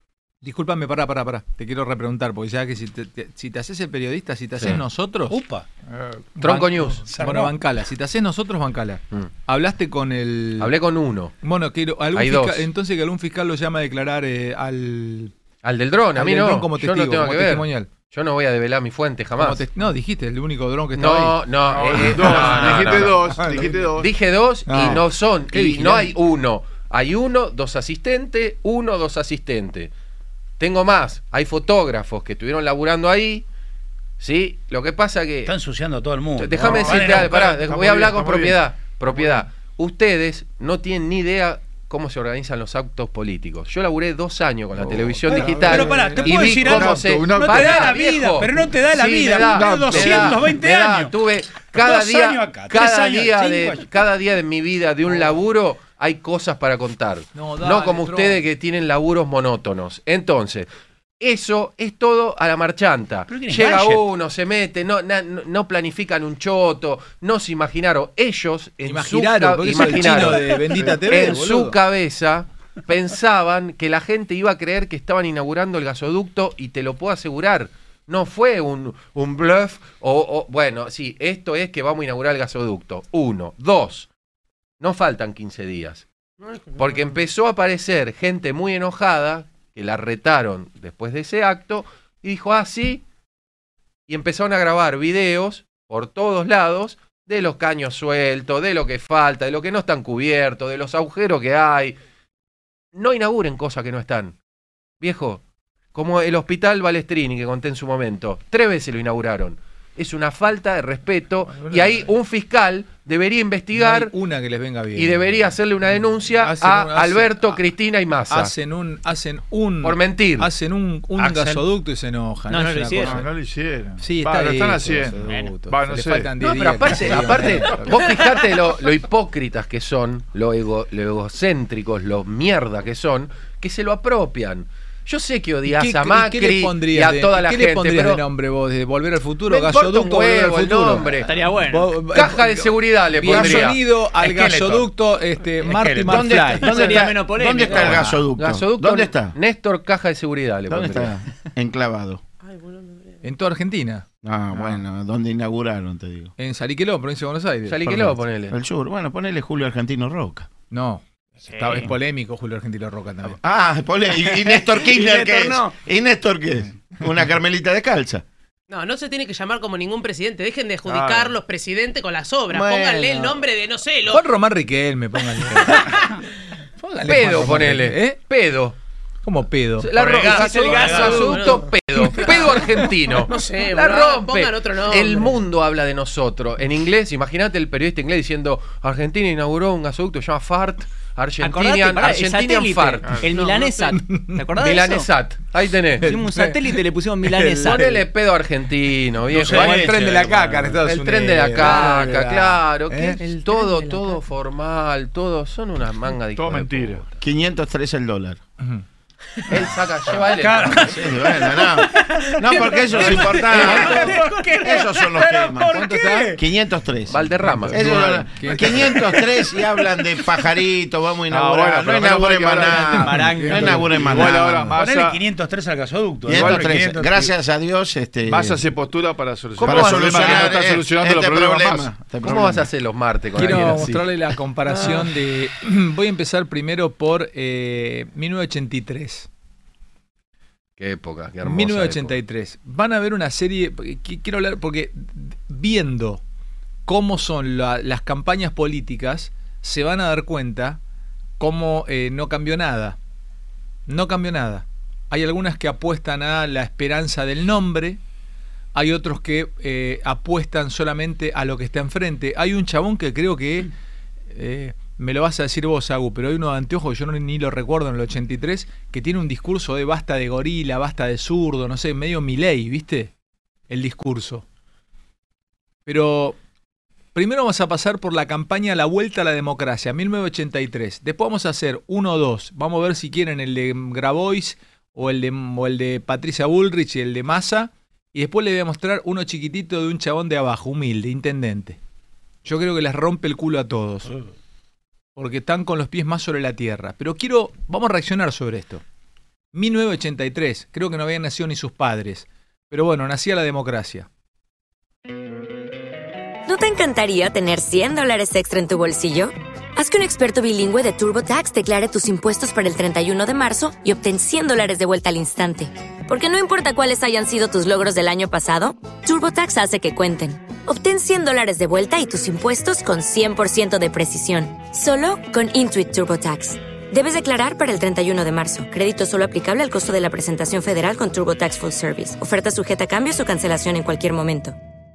Disculpame, pará, pará, pará. Te quiero repreguntar, porque ya que si te, te- si te haces el periodista, si te haces Sí. nosotros. Upa. Tronco ban- News. Bueno, bancala. Si te haces nosotros, bancala. Mm. Hablaste con el. Hablé con uno, Bueno, quiero. algún Hay fiscal- dos. entonces que algún fiscal lo llama a declarar eh, al. al del dron, a al mí del no. dron como testigo, Yo no tengo como que ver. testimonial. Yo no voy a develar mi fuente Como jamás. tes- no, dijiste, el único dron que estaba ahí. No, no, eh, eh, Dos, no, no, no, dijiste no. dos, dijiste dos. Dije dos No. Ah, y no son. Ah. Qué Y no vigilante. hay uno. Hay uno, dos asistentes, uno, dos asistentes. Tengo más. Hay fotógrafos que estuvieron laburando ahí. ¿Sí? Lo que pasa que. Está ensuciando a todo el mundo. Déjame No, decirte, van a ir a algo, pará, buscar- dej- está voy muy a bien, hablar está con muy bien. propiedad. Propiedad. Ustedes no tienen ni idea cómo se organizan los actos políticos. Yo laburé dos años con la televisión Pero- digital. pero pará, ¿te y puedo vi decir cómo algo? se- Oh. No te Pará, da la vida, viejo. pero no te da la vida, me da, tenés me da, 220 me da. años. Tuve cada Dos día, años acá, tres cada, años, día cinco de, años. cada día de mi vida, de un laburo, hay cosas para contar. No, No, dale, como Tron. ustedes que tienen laburos monótonos. Entonces, eso es todo a la marchanta. Pero tienen Llega gadget. uno, se mete, no, na- no- no planifican un choto, no se imaginaron. Ellos en Imaginaron, su, ca- porque eso es el imaginaron. chino de Bendita TV, En boludo. su cabeza pensaban que la gente iba a creer que estaban inaugurando el gasoducto y te lo puedo asegurar. No fue un, un bluff o, o- bueno, sí, esto es que vamos a inaugurar el gasoducto. Uno, dos. No faltan 15 días. Porque empezó a aparecer gente muy enojada, que la retaron después de ese acto, y dijo, ah, sí. Y empezaron a grabar videos por todos lados de los caños sueltos, de lo que falta, de lo que no están cubiertos, de los agujeros que hay. No inauguren cosas que no están. Viejo, como el hospital Balestrini que conté en su momento, tres veces lo inauguraron. Es una falta de respeto y ahí un fiscal debería investigar No hay una que les venga bien. y debería hacerle una denuncia Hacen a un- hacen- Alberto, Cristina y Massa. Hacen un, hacen un. Por mentir. Hacen un, un Hacen- gasoducto y se enojan. No, no Es lo una hicieron. cosa- No, no lo hicieron. Sí, Va, está lo están hecho, haciendo. gasoducto. Va, no Le sé. faltan No, 10 pero días, 15 aparte, días. aparte vos fijate lo, lo hipócritas que son, lo, ego- lo egocéntricos, lo mierda que son, que se lo apropian. Yo sé que odias ¿Y qué- a y Macri qué le y pondrías a de- toda y la qué le gente, pondrías pero de nombre vos? ¿De volver al futuro? Me importa un ¿Gasoducto? ¿Volver huevo al el futuro? nombre. Estaría bueno. Vos- eh, Caja de seguridad le Bien pondría. sonido al Esqueleto. gasoducto este, Marty Esqueleto. McFly. ¿Dónde está el gasoducto? Gasoducto, ¿Dónde está? Néstor Caja de Seguridad le ¿Dónde pondría. está? Enclavado. En toda Argentina. Ah, bueno, ¿dónde inauguraron, te digo? En Saliqueló, provincia de Buenos Aires. Perfecto. El sur. Bueno, ponele Julio Argentino Roca. No. Está- es polémico Julio Argentino Roca también. Ah, ponele. ¿Y, y Néstor Kirchner Y qué Néstor es? no. ¿Y Néstor qué es? Una carmelita descalza. No, no se tiene que llamar como ningún presidente. Dejen de adjudicar los presidentes con las obras. Bueno. Pónganle el nombre de, no sé, lo... Juan Román Riquelme, póngale. Póngale Juan Pedo, Román ponele. Riquelme, ¿eh? Pedo. ¿Cómo pedo? La rompe. Gasoducto, pedo. Pedo argentino. No sé, La boludo, rompe. pongan otro nombre. El mundo habla de nosotros. En inglés, imagínate el periodista inglés diciendo: Argentina inauguró un gasoducto que se llama FART. Argentinian, Acordate, pará, el Argentinian satélite, Ah. FART. el Milanesat. ¿Te acordás de eso? Milanesat. Ahí tenés. Hicimos un satélite y le pusimos Milanesat. Ponele pedo argentino, viejo. sé, Como el tren de la caca en Estados El tren de la Unidos. caca, claro. ¿Eh? que El tren todo, todo formal, todo. Son unas mangas de Todo mentira. 503 el dólar. Él saca, lleva ¿eh? él. Sí, bueno, no. No, porque eso es importante. Esos son los temas. ¿Cuánto está? 503. Valderrama. Eso es verdad. 503 y hablan de pajarito, vamos a inaugurar. Ah, bueno, pero no menos mal inauguren que más hablan de nada. Marango. No inauguren más Igual nada. ahora Massa- Ponele 503 al gasoducto. 503. Igual que- Gracias a Dios. Este, Massa se postula para solucionar, para el problema que solucionar no está este- solucionando este los problemas problema. más. Este ¿Cómo vas a hacer los martes con Quiero alguien así? Ah. mostrarle la comparación de. Voy a empezar primero por eh, 1983. Qué época, qué hermosa. 1983. Van a ver una serie. porque qui- Quiero hablar porque viendo cómo son la- las campañas políticas, se van a dar cuenta cómo eh, no cambió nada. No cambió nada. Hay algunas que apuestan a la esperanza del nombre. Hay otros que eh, apuestan solamente a lo que está enfrente. Hay un chabón que creo que. eh, me lo vas a decir vos, Agu, pero hay uno de anteojos que yo no, ni lo recuerdo en el 83, que tiene un discurso de basta de gorila, basta de zurdo, no sé, medio miley, ¿viste? El discurso. Pero primero vamos a pasar por la campaña La Vuelta a la Democracia, 1983. Después vamos a hacer uno o dos. Vamos a ver si quieren el de Grabois o el de, o el de Patricia Bullrich y el de Massa. Y después les voy a mostrar uno chiquitito de un chabón de abajo, humilde, intendente. Yo creo que les rompe el culo a todos. Porque están con los pies más sobre la tierra. Pero quiero, vamos a reaccionar sobre esto. 1983, creo que no habían nacido ni sus padres. Pero bueno, nacía la democracia. ¿No te encantaría tener 100 dólares extra en tu bolsillo? Haz que un experto bilingüe de TurboTax declare tus impuestos para el 31 de marzo y obtén 100 dólares de vuelta al instante. Porque no importa cuáles hayan sido tus logros del año pasado, TurboTax hace que cuenten. Obtén 100 dólares de vuelta y tus impuestos con 100% de precisión, solo con Intuit TurboTax. Debes declarar para el 31 de marzo. Crédito solo aplicable al costo de la presentación federal con TurboTax Full Service. Oferta sujeta a cambios o cancelación en cualquier momento.